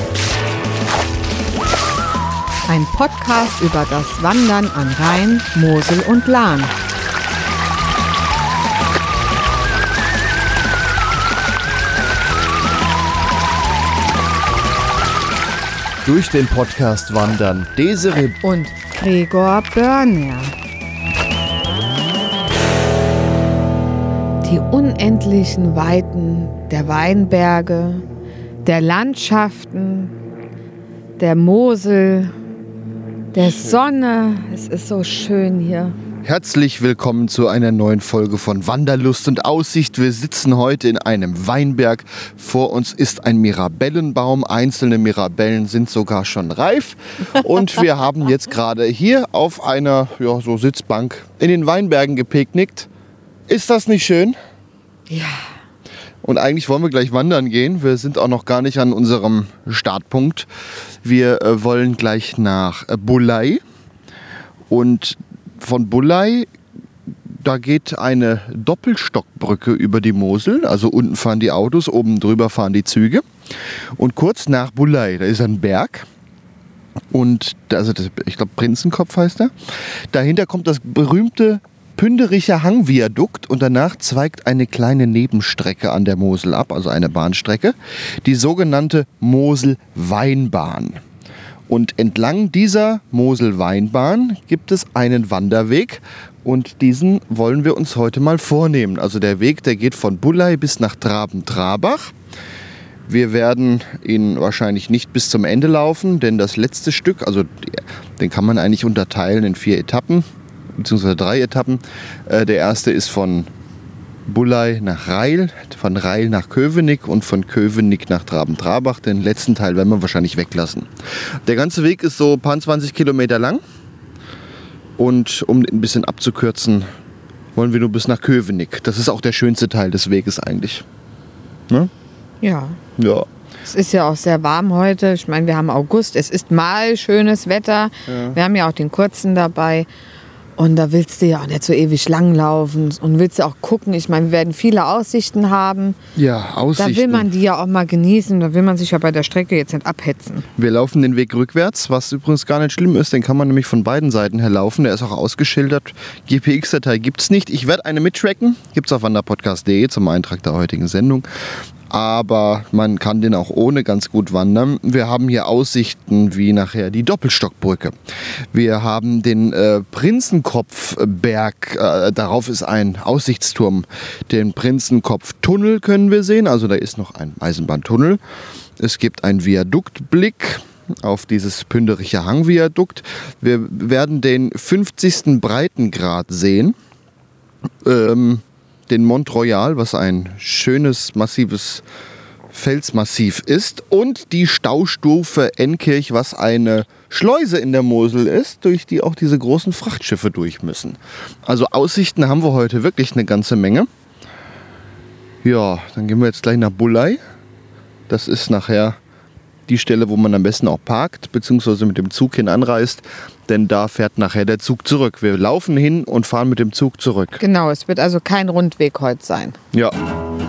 Ein Podcast über das Wandern an Rhein, Mosel und Lahn. Durch den Podcast wandern Desiree Und Gregor Börner. Unendlichen Weiten der Weinberge, der Landschaften, der Mosel, der Sonne. Es ist so schön hier. Herzlich willkommen zu einer neuen Folge von Wanderlust und Aussicht. Wir sitzen heute in einem Weinberg. Vor uns ist ein Mirabellenbaum. Einzelne Mirabellen sind sogar schon reif. Und wir haben jetzt gerade hier auf einer ja, so Sitzbank in den Weinbergen gepicknickt. Ist das nicht schön? Ja. Und eigentlich wollen wir gleich wandern gehen. Wir sind auch noch gar nicht an unserem Startpunkt. Wir äh, wollen gleich nach äh, Bulai. Und von Bulai, da geht eine Doppelstockbrücke über die Mosel. Also unten fahren die Autos, oben drüber fahren die Züge. Und kurz nach Bulai, da ist ein Berg. Und also das, ich glaube Prinzenkopf heißt er. Dahinter kommt das berühmte Pündericher Hangviadukt und danach zweigt eine kleine Nebenstrecke an der Mosel ab, also eine Bahnstrecke, die sogenannte Mosel-Weinbahn. Und entlang dieser Mosel-Weinbahn gibt es einen Wanderweg und diesen wollen wir uns heute mal vornehmen. Also der Weg, der geht von Bullei bis nach Traben-Trabach. Wir werden ihn wahrscheinlich nicht bis zum Ende laufen, denn das letzte Stück, also den kann man eigentlich unterteilen in vier Etappen, beziehungsweise drei Etappen. Äh, Der erste ist von Bullei nach Reil, von Reil nach Köpenick und von Köpenick nach Traben-Trabach. Den letzten Teil werden wir wahrscheinlich weglassen. Der ganze Weg ist so ein paar 20 Kilometer lang. Und um ein bisschen abzukürzen, wollen wir nur bis nach Köpenick. Das ist auch der schönste Teil des Weges eigentlich. Ne? Ja. Ja. Es ist ja auch sehr warm heute. Ich meine, wir haben August. Es ist mal schönes Wetter. Wir haben ja auch den kurzen dabei. Und da willst du ja auch nicht so ewig langlaufen und willst ja auch gucken. Ich meine, wir werden viele Aussichten haben. Ja, Da Aussichten. will man die ja auch mal genießen. Da will man sich ja bei der Strecke jetzt nicht abhetzen. Wir laufen den Weg rückwärts, was übrigens gar nicht schlimm ist. Den kann man nämlich von beiden Seiten her laufen. Der ist auch ausgeschildert. GPX-Datei gibt es nicht. Ich werde eine mittracken. Gibt es auf wanderpodcast.de zum Eintrag der heutigen Sendung. Aber man kann den auch ohne ganz gut wandern. Wir haben hier Aussichten wie nachher die Doppelstockbrücke. Wir haben den äh, Prinzenkopfberg. Äh, darauf ist ein Aussichtsturm. Den Prinzenkopftunnel können wir sehen. Also da ist noch ein Eisenbahntunnel. Es gibt einen Viaduktblick auf dieses Pündericher Hangviadukt. Wir werden den 50. Breitengrad sehen. Ähm, den Mont Royal, was ein schönes, massives Felsmassiv ist. Und die Staustufe Enkirch, was eine Schleuse in der Mosel ist, durch die auch diese großen Frachtschiffe durch müssen. Also Aussichten haben wir heute wirklich eine ganze Menge. Ja, dann gehen wir jetzt gleich nach Bullei. Das ist nachher die Stelle, wo man am besten auch parkt, beziehungsweise mit dem Zug hin anreist, denn da fährt nachher der Zug zurück. Wir laufen hin und fahren mit dem Zug zurück. Genau, es wird also kein Rundweg heute sein. Ja,